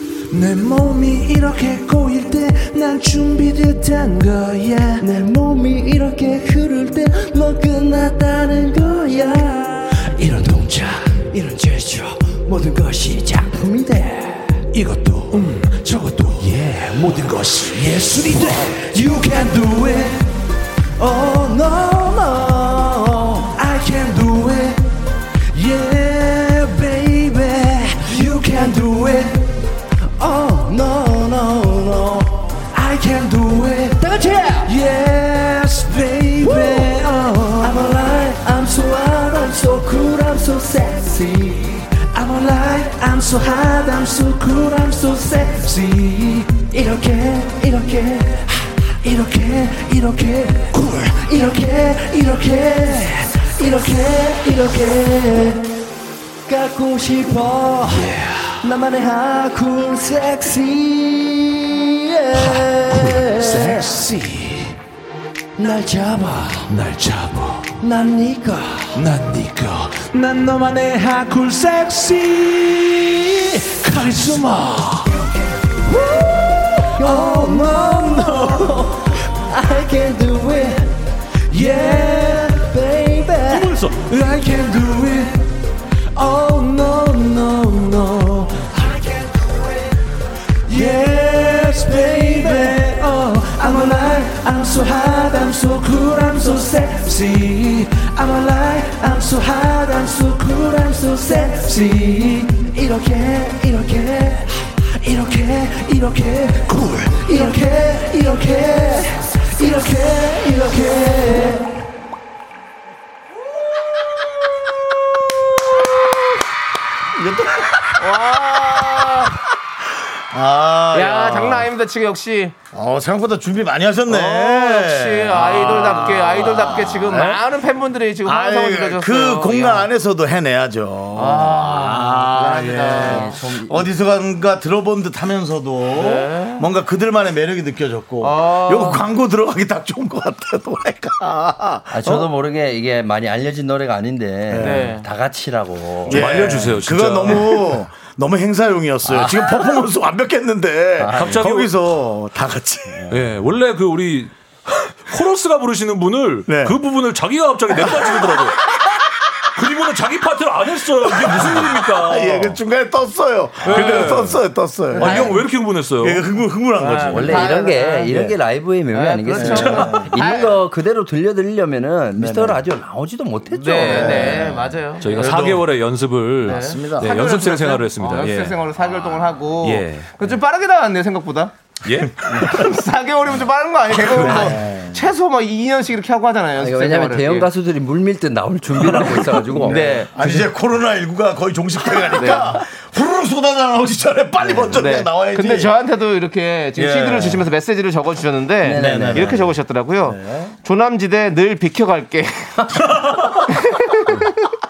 내 몸이 이렇게 꼬일 때 난 준비됐단 거야 내 몸이 이렇게 흐를 때 너 끝났다는 거야 이런 동작 이런 제스처 모든 것이 작품이 돼 이것도 음 저것도 예 모든 것이 예술이 돼 You can do it Oh no no I can do it Yeah baby You can do it Oh no no no I can do it 다 같이 Yes baby oh. I'm alive I'm so hot I'm so cool I'm so sexy I'm alive I'm so hot I'm so cool I'm so sexy 이렇게 이렇게 하, 이렇게 이렇게 cool 이렇게 이렇게 이렇게 이렇게 갖고 싶어 나만의 하쿨 섹시 섹시 날 잡아 날 잡아 난 니가 난 니가 난 너만의 하쿨 섹시 카리스마 Oh no no I can do it Yeah baby I can do it Oh no no no I can do it Yes baby Oh I'm alive I'm so hot I'm so cool I'm so sexy I'm alive I'm so hot I'm so cool I'm so sexy 이렇게 이렇게 이렇게 이렇게 cool 이렇게 이렇게 이렇게 이렇게 아, 야, 장난 아닙니다. 남자친구 역시 어, 생각보다 준비 많이 하셨네. 어, 역시 아이돌답게 예. 아. 아이돌답게 지금 네? 많은 팬분들이 지금 환상을 아이, 느껴줬어요. 예. 그 공간 야. 안에서도 해내야죠. 아, 예. 어디서가 들어본 듯 하면서도 뭔가 그들만의 매력이 느껴졌고, 네. 아. 요거 광고 들어가기 딱 좋은 것 같아요, 노래가. 아, 저도 모르게 이게 많이 알려진 노래가 아닌데 어? 네. 다 같이라고. 예. 알려주세요, 진짜. 네. 아. 그거 너무, 너무 행사용이었어요. 지금 퍼포먼스 완벽했는데, 갑자기 거기서 다 같이. 예, 원래 그 우리 코러스가 부르시는 분을 네. 그 부분을 자기가 갑자기 내빠지더라고요. 그리고는 자기 파트를 안 했어요. 이게 무슨 일입니까? 예, 그 중간에 떴어요. 그대로 떴어요, 떴어요. 아, 이 형 왜 이렇게 흥분했어요? 예, 흥분, 흥분한 거지. 원래 다 이런 게 알아요. 이런 예. 게 라이브의 묘미 아, 아, 니겠어요 그렇죠. 있는 거 그대로 들려드리려면은 미스터 라디오 나오지도 못했죠. 네, 네, 맞아요. 저희가 4개월의 연습을 네, 사교를 연습생 했어요? 생활을 했습니다. 어, 예. 연습생 생활로 4개월 을 하고. 예. 그좀 빠르게 나왔네요, 생각보다. 예? 네. 4개월이면 좀 빠른 거 아니에요? 대부분 뭐 최소 막 2년씩 이렇게 하고 하잖아요. 아니, 연습생 왜냐면 생활을. 대형 예. 가수들이 물밀듯 나올 준비를 하고 있어가지고. 네. 아, 이제 코로나19가 거의 종식돼가니까 후루룩 쏟아져 나오기 전에 빨리 먼저 그냥 네, 나와야지. 네, 근데 저한테도 이렇게 지금 예. CD를 주시면서 메시지를 적어 주셨는데 네네네. 이렇게 적으셨더라고요. 조남지대 늘 비켜갈게.